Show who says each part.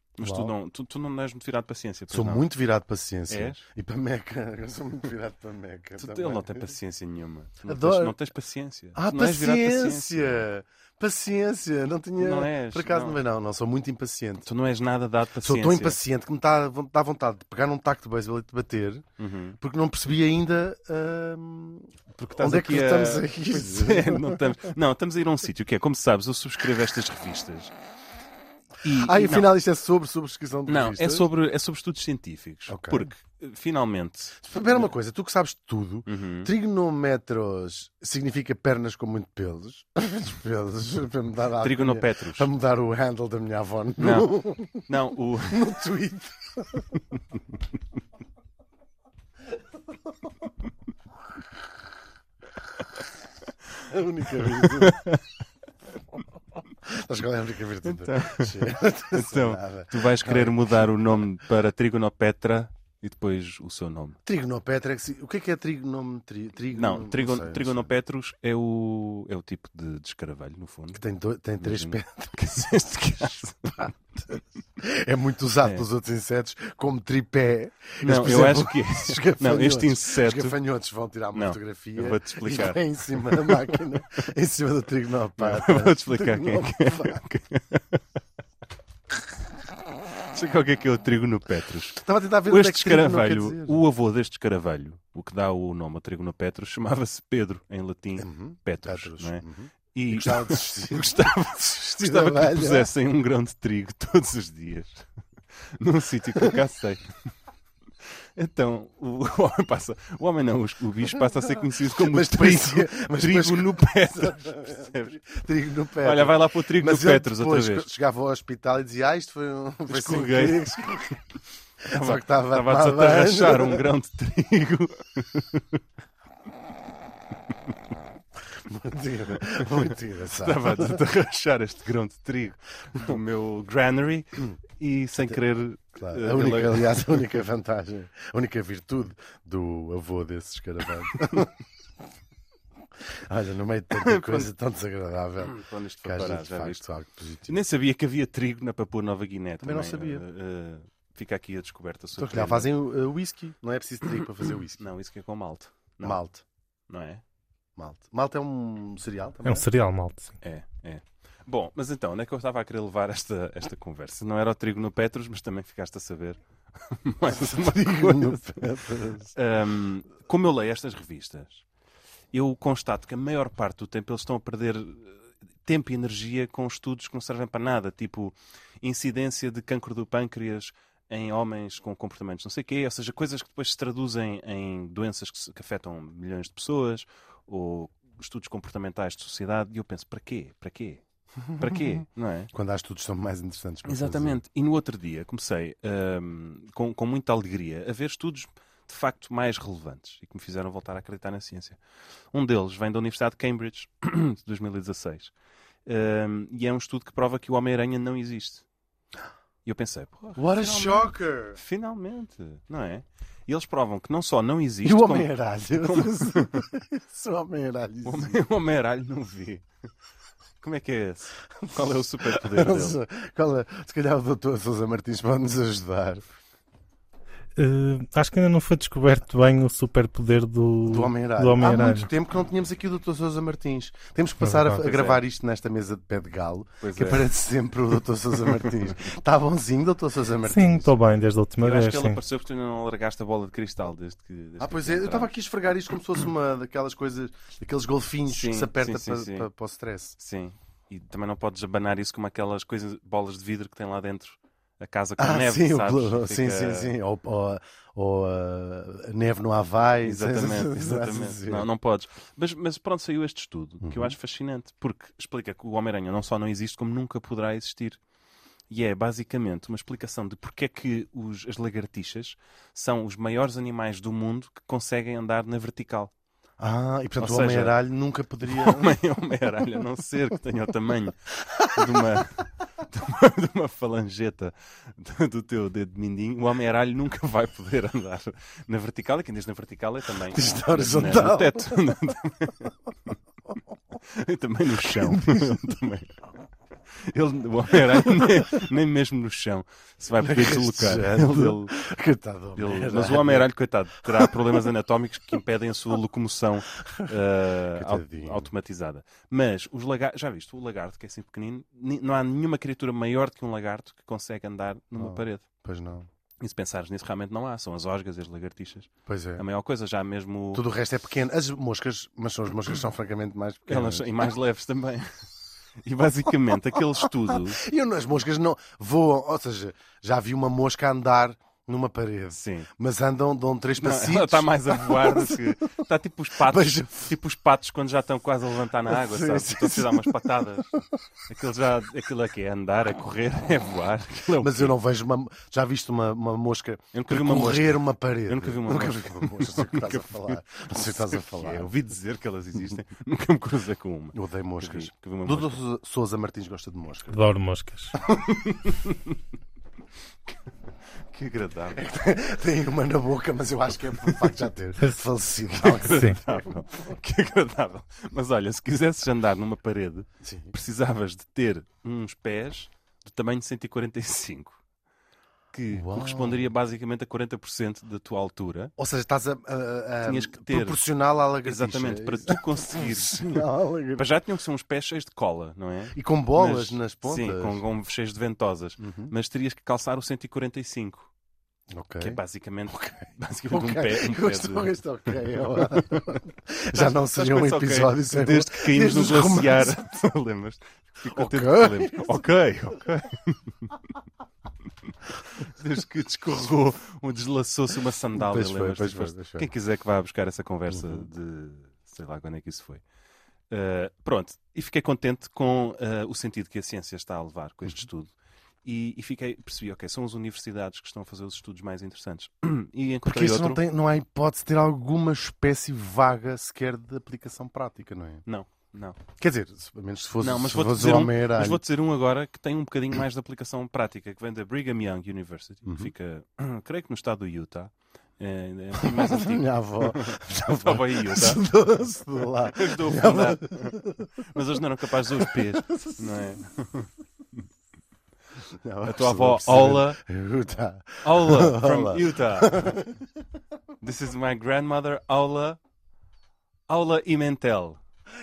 Speaker 1: Mas tu
Speaker 2: Uau.
Speaker 1: não, tu, tu não és muito virado para a ciência. pois
Speaker 2: Sou
Speaker 1: não?
Speaker 2: muito virado para a ciência.
Speaker 1: És?
Speaker 2: E para Meca. Eu sou muito virado para Meca.
Speaker 1: Tu-
Speaker 2: também.
Speaker 1: ele não tem paciência nenhuma. Tu Não,
Speaker 2: Adoro.
Speaker 1: Tens, não tens paciência.
Speaker 2: Ah,
Speaker 1: Tu não és virado para a
Speaker 2: paciência! Paciência! Não tinha.
Speaker 1: Não és,
Speaker 2: Por acaso
Speaker 1: não.
Speaker 2: não é, não. Não, sou muito impaciente.
Speaker 1: Tu não és nada dado para a
Speaker 2: Sou
Speaker 1: ciência.
Speaker 2: tão impaciente que me dá dá vontade de pegar num taco de beisebol e te bater
Speaker 1: Uhum.
Speaker 2: porque não percebi ainda hum,
Speaker 1: Porque
Speaker 2: Onde é que
Speaker 1: aqui
Speaker 2: estamos a ir?
Speaker 1: Pois é, não, estamos... não, estamos a ir a um sítio que é, como sabes, eu subscrevo estas revistas. E,
Speaker 2: Ah,
Speaker 1: e
Speaker 2: e
Speaker 1: não,
Speaker 2: afinal isto é sobre subscrição de
Speaker 1: Não, é
Speaker 2: revistas?
Speaker 1: sobre, é sobre estudos científicos.
Speaker 2: Ok.
Speaker 1: Porque, eh, finalmente.
Speaker 2: Espera uma coisa, tu que sabes de tudo,
Speaker 1: Uhum.
Speaker 2: trigonometros significa pernas com muito pelos. Muitos pelos, para mudar a
Speaker 1: Trigonopetros.
Speaker 2: Para mudar o handle da minha avó no,
Speaker 1: Ah, Não, não, o.
Speaker 2: no Twitter. A única virtude. Sabes qual é a única virtude? Chega, não sei
Speaker 1: Então,
Speaker 2: nada.
Speaker 1: tu vais querer mudar o nome para Trigonopetra e depois o seu nome.
Speaker 2: Trigonopetra, é que se- o que é que é trigonometria? Trigo-
Speaker 1: Não, trigon...
Speaker 2: sei, não sei.
Speaker 1: Trigonopetros é o... é o tipo de, de escaravelho, no fundo.
Speaker 2: Que tem, dois- tem três
Speaker 1: Imagino.
Speaker 2: pedras.
Speaker 1: Neste caso.
Speaker 2: É muito usado
Speaker 1: É.
Speaker 2: pelos outros insetos como tripé. Eles,
Speaker 1: Não,
Speaker 2: por
Speaker 1: eu
Speaker 2: exemplo,
Speaker 1: acho que.
Speaker 2: os gafanhotos-
Speaker 1: Não, este
Speaker 2: Os
Speaker 1: inseto.
Speaker 2: gafanhotos vão tirar uma
Speaker 1: Não,
Speaker 2: fotografia
Speaker 1: eu vou-te explicar.
Speaker 2: e vêm em cima da máquina, em cima do trigonopata.
Speaker 1: Vou-te explicar quem é que é. sei qual é que é o trigo no Petrus.
Speaker 2: Estava a tentar ver
Speaker 1: Este
Speaker 2: onde é que trigo não quer
Speaker 1: escaravelho,
Speaker 2: dizer.
Speaker 1: o avô deste escaravelho, o que dá o nome a trigo no Petrus, chamava-se Pedro, em latim,
Speaker 2: Uhum.
Speaker 1: Petrus.
Speaker 2: Petrus.
Speaker 1: não é?
Speaker 2: uhum.
Speaker 1: E
Speaker 2: Gostava de desistir.
Speaker 1: gostava,
Speaker 2: Desistir
Speaker 1: gostava
Speaker 2: da
Speaker 1: que lhe
Speaker 2: velha.
Speaker 1: pusessem um grão de trigo todos os dias, num sítio que eu cá sei. Então, o o homem passa, o homem não, o- o bicho passa a ser conhecido como
Speaker 2: Mas
Speaker 1: trigo,
Speaker 2: parecia- mas
Speaker 1: trigo
Speaker 2: depois-
Speaker 1: no Petrus. percebes?
Speaker 2: Trigo no Petrus.
Speaker 1: Olha, vai lá para o trigo
Speaker 2: Mas
Speaker 1: no
Speaker 2: ele
Speaker 1: Petrus outra
Speaker 2: depois
Speaker 1: vez.
Speaker 2: chegava ao hospital e dizia: Ah, isto foi um. Foi sem
Speaker 1: Escorreguei.
Speaker 2: querer, Só que estava
Speaker 1: estava a
Speaker 2: tomar banho.
Speaker 1: desatarrachar um grão de trigo.
Speaker 2: escorreguei. Muito engraçado.
Speaker 1: Estava a desatarrachar este grão de trigo do meu granary e sem querer.
Speaker 2: Hum. Claro,
Speaker 1: eh,
Speaker 2: Tá. a única,
Speaker 1: ele-
Speaker 2: aliás, a única vantagem, a única virtude do avô desse escaravelho. Olha, no meio de tanta coisa tão desagradável,
Speaker 1: Quando isto
Speaker 2: que
Speaker 1: foi
Speaker 2: às
Speaker 1: parar,
Speaker 2: vezes
Speaker 1: já viste?
Speaker 2: faz algo positivo.
Speaker 1: Nem sabia que havia trigo na Papua Nova Guiné.
Speaker 2: Também não sabia.
Speaker 1: eh, eh, fica aqui a descoberta
Speaker 2: Então,
Speaker 1: sobre.
Speaker 2: já fazem uh, whisky, não é preciso trigo para fazer whisky.
Speaker 1: Não, isso que é com malte. Não,
Speaker 2: Malte,
Speaker 1: Não é?
Speaker 2: malte. Malte é um cereal
Speaker 3: É
Speaker 2: também?
Speaker 3: um cereal, malte. sim.
Speaker 1: É, é. Bom, mas então, onde é que eu estava a querer levar esta, esta conversa? Não era o trigo no Petrus, mas também ficaste a saber mais uma
Speaker 2: No
Speaker 1: coisa.
Speaker 2: Petrus.
Speaker 1: Hum, como eu leio estas revistas, eu constato que a maior parte do tempo eles estão a perder eh, tempo e energia com estudos que não servem para nada, tipo incidência de cancro do pâncreas em homens com comportamentos não sei o quê, ou seja, coisas que depois se traduzem em doenças que, se- que afetam milhões de pessoas, ou estudos comportamentais de sociedade, e eu penso, para quê? Para quê? Para quê? Não é?
Speaker 2: Quando há estudos são mais interessantes para
Speaker 1: Exatamente. E no outro dia comecei, hum, com, com muita alegria, a ver estudos de facto mais relevantes e que me fizeram voltar a acreditar na ciência. Um deles vem da Universidade de Cambridge, de 2016, hum, e é um estudo que prova que o Homem-Aranha não existe. E eu pensei, "Porra,
Speaker 2: fazer. What a shocker!
Speaker 1: finalmente, não é? E eles provam que não só não existe,
Speaker 2: E o
Speaker 1: como-
Speaker 2: Homem-Aralho? Esse Homem-Aralho.
Speaker 1: o Homem- o Homem-Aralho não vi. Como é que é esse? Qual é o superpoder
Speaker 2: Não
Speaker 1: dele?
Speaker 2: sei. Qual é? Se calhar o doutor Sousa Martins pode nos ajudar.
Speaker 3: Eh, acho que ainda não foi descoberto bem o superpoder do,
Speaker 2: Do Homem-Aranha.
Speaker 3: do
Speaker 2: Há
Speaker 3: Homem-Aranha.
Speaker 2: muito tempo que não tínhamos aqui o Dr. Sousa Martins. Temos que passar a,
Speaker 3: Pois
Speaker 2: a gravar isto nesta mesa de pé de galo,
Speaker 1: É Pois
Speaker 2: que
Speaker 1: é.
Speaker 2: aparece sempre o Dr. Sousa Martins. Está bonzinho, Dr. Sousa Martins?
Speaker 3: Sim, estou bem desde a última
Speaker 1: Eu
Speaker 3: vez.
Speaker 1: acho que ele
Speaker 3: sim.
Speaker 1: apareceu porque tu ainda não largaste a bola de cristal desde que. desde
Speaker 2: Ah, pois
Speaker 1: que
Speaker 2: é. Eu estava
Speaker 1: entramos.
Speaker 2: aqui a esfregar isto como se fosse uma daquelas coisas, daqueles golfinhos
Speaker 1: Sim,
Speaker 2: que se aperta
Speaker 1: sim, sim,
Speaker 2: para,
Speaker 1: sim.
Speaker 2: para- para o stress.
Speaker 1: Sim. E também não podes abanar isso como aquelas coisas, bolas de vidro que tem lá dentro a casa com
Speaker 2: Ah,
Speaker 1: neve,
Speaker 2: sim, o
Speaker 1: sabes?
Speaker 2: blo- sim,
Speaker 1: Fica-
Speaker 2: sim, sim. Ou, ou- ou, ah, neve no Havaí.
Speaker 1: Exatamente,
Speaker 2: é
Speaker 1: exatamente.
Speaker 2: Sim.
Speaker 1: Não, não podes. Mas, mas pronto, saiu este estudo que eu acho fascinante porque explica que o Homem-Aranha não só não existe, como nunca poderá existir. E é basicamente uma explicação de porque é que os, as lagartixas são os maiores animais do mundo que conseguem andar na vertical.
Speaker 2: Ah, e portanto
Speaker 1: Ou
Speaker 2: o
Speaker 1: seja,
Speaker 2: Homem-Aralho nunca poderia.
Speaker 1: Homem, Homem-Aranha, é a não ser que tenha o tamanho de uma, de uma, de uma falangeta do, do teu dedo mindinho, o Homem-Aranha nunca vai poder andar na vertical. E quem diz na vertical é também
Speaker 2: Diz na
Speaker 1: na-
Speaker 2: horizontal.
Speaker 1: no teto. E também no chão. Ele também. Ele, o Homem-Aranha nem, nem mesmo no chão se vai poder deslocar. Ele- ele-
Speaker 2: Coitado do
Speaker 1: ele-
Speaker 2: Homem-Aralho.
Speaker 1: mas o Homem-Aralho, coitado, terá problemas anatómicos que impedem a sua locomoção ah, au-
Speaker 2: Coitadinho.
Speaker 1: automatizada. Mas os lagartos, já viste, o lagarto que é assim pequenino, ni- não há nenhuma criatura maior do que um lagarto que consegue andar numa
Speaker 2: Não.
Speaker 1: parede.
Speaker 2: Pois não.
Speaker 1: E se pensares nisso, realmente não há. São as osgas e as lagartixas.
Speaker 2: Pois é.
Speaker 1: A maior coisa, já mesmo.
Speaker 2: Tudo o resto é pequeno. As moscas, mas são as moscas que são francamente mais
Speaker 1: Elas
Speaker 2: pequenas.
Speaker 1: são- e mais leves também. E basicamente, aquele estudo.
Speaker 2: E eu- as moscas não voam, ou seja, já vi uma mosca andar numa parede,
Speaker 1: Sim.
Speaker 2: mas andam, dão três
Speaker 1: Não,
Speaker 2: passinhos.
Speaker 1: ela está mais a voar do que. Está tipo os patos.
Speaker 2: Beija-
Speaker 1: Tipo os patos quando já estão quase a levantar na água,
Speaker 2: Sim,
Speaker 1: sabe?
Speaker 2: sim,
Speaker 1: Estão a dar umas patadas. Aquilo, já, aquilo é que é andar, é correr, é voar. Aquilo é o
Speaker 2: Mas
Speaker 1: quê?
Speaker 2: eu não vejo uma. Já viste uma, uma mosca
Speaker 1: Eu nunca vi uma
Speaker 2: correr uma parede?
Speaker 1: Eu nunca vi uma mosca.
Speaker 2: vi uma mosca. Não sei o que estás a falar. Não sei o que estás a
Speaker 1: É,
Speaker 2: falar.
Speaker 1: eu ouvi dizer que elas existem, nunca me cruzei com uma.
Speaker 2: Eu odeio
Speaker 1: Que
Speaker 2: moscas.
Speaker 1: vi- que vi uma
Speaker 2: Dudu Souza Martins gosta de moscas.
Speaker 3: Adoro moscas.
Speaker 1: Que agradável.
Speaker 2: Tem uma na boca, mas eu acho que é por facto já ter falecido.
Speaker 3: Sim.
Speaker 1: Que agradável. Mas olha, se quisesses andar numa parede,
Speaker 2: Sim.
Speaker 1: precisavas de ter uns pés do tamanho de 145. que
Speaker 2: Uau.
Speaker 1: corresponderia basicamente a 40% da tua altura.
Speaker 2: Ou seja, estás a, a, a-
Speaker 1: Tinhas que ter-
Speaker 2: proporcional à lagartixa.
Speaker 1: Exatamente,
Speaker 2: é
Speaker 1: para
Speaker 2: Isso.
Speaker 1: tu conseguires.
Speaker 2: Proporcional à lagartixa.
Speaker 1: Para já tinham que ser uns pés cheios de cola, não é?
Speaker 2: E com bolas
Speaker 1: Mas-
Speaker 2: nas pontas.
Speaker 1: Sim, com, com cheios de ventosas.
Speaker 2: Uhum.
Speaker 1: Mas terias que calçar o 145,
Speaker 2: Ok.
Speaker 1: que é basicamente,
Speaker 2: Ok,
Speaker 1: basicamente um pé. Um
Speaker 2: eu
Speaker 1: pé
Speaker 2: estou,
Speaker 1: de...
Speaker 2: estou ok. Eu- Já não
Speaker 1: Estás
Speaker 2: seria um
Speaker 1: com esse é ok?
Speaker 2: episódio sem
Speaker 1: Desde que caímos
Speaker 2: desde
Speaker 1: no
Speaker 2: os
Speaker 1: glaciar. Lembras? Fico
Speaker 2: Ok.
Speaker 1: contente que te lembres. Ok, ok. Desde que descorregou, um deslaçou-se uma sandália.
Speaker 2: Pois foi,
Speaker 1: lembras-te?
Speaker 2: pois foi,
Speaker 1: Foste-
Speaker 2: pois foi. Uhum.
Speaker 1: Quem quiser que vá buscar essa conversa de sei lá quando é que isso foi. Uh, pronto, e fiquei contente com uh, o sentido que a ciência está a levar com este
Speaker 2: Uhum.
Speaker 1: estudo. E, e fiquei, percebi, ok, são as universidades que estão a fazer os estudos mais interessantes.
Speaker 2: Porque
Speaker 1: E encontrei
Speaker 2: isso
Speaker 1: outro.
Speaker 2: não, tem, não há hipótese de ter alguma espécie vaga sequer de aplicação prática, não é?
Speaker 1: Não, não.
Speaker 2: Quer dizer, se- a menos se fosse,
Speaker 1: Não, mas
Speaker 2: se
Speaker 1: vou-te
Speaker 2: fosse
Speaker 1: dizer,
Speaker 2: o
Speaker 1: um,
Speaker 2: Homem-Aranha.
Speaker 1: mas vou dizer um agora que tem um bocadinho mais de aplicação prática, que vem da Brigham Young University,
Speaker 2: Uhum.
Speaker 1: que fica, creio que no estado do Utah. É, é um bocadinho mais antigo.
Speaker 2: Minha avó.
Speaker 1: Não estava aí, Utah.
Speaker 2: Estudou- estudou lá.
Speaker 1: Eu Estou a fundar. Mas eles não eram capazes de os pés, não é?
Speaker 2: Não,
Speaker 1: A
Speaker 2: estou
Speaker 1: tua avó,
Speaker 2: perceber.
Speaker 1: Ola,
Speaker 2: Eu- tá.
Speaker 1: Ola, from
Speaker 2: Ola.
Speaker 1: Utah. This is my grandmother, Ola, Ola Imentel.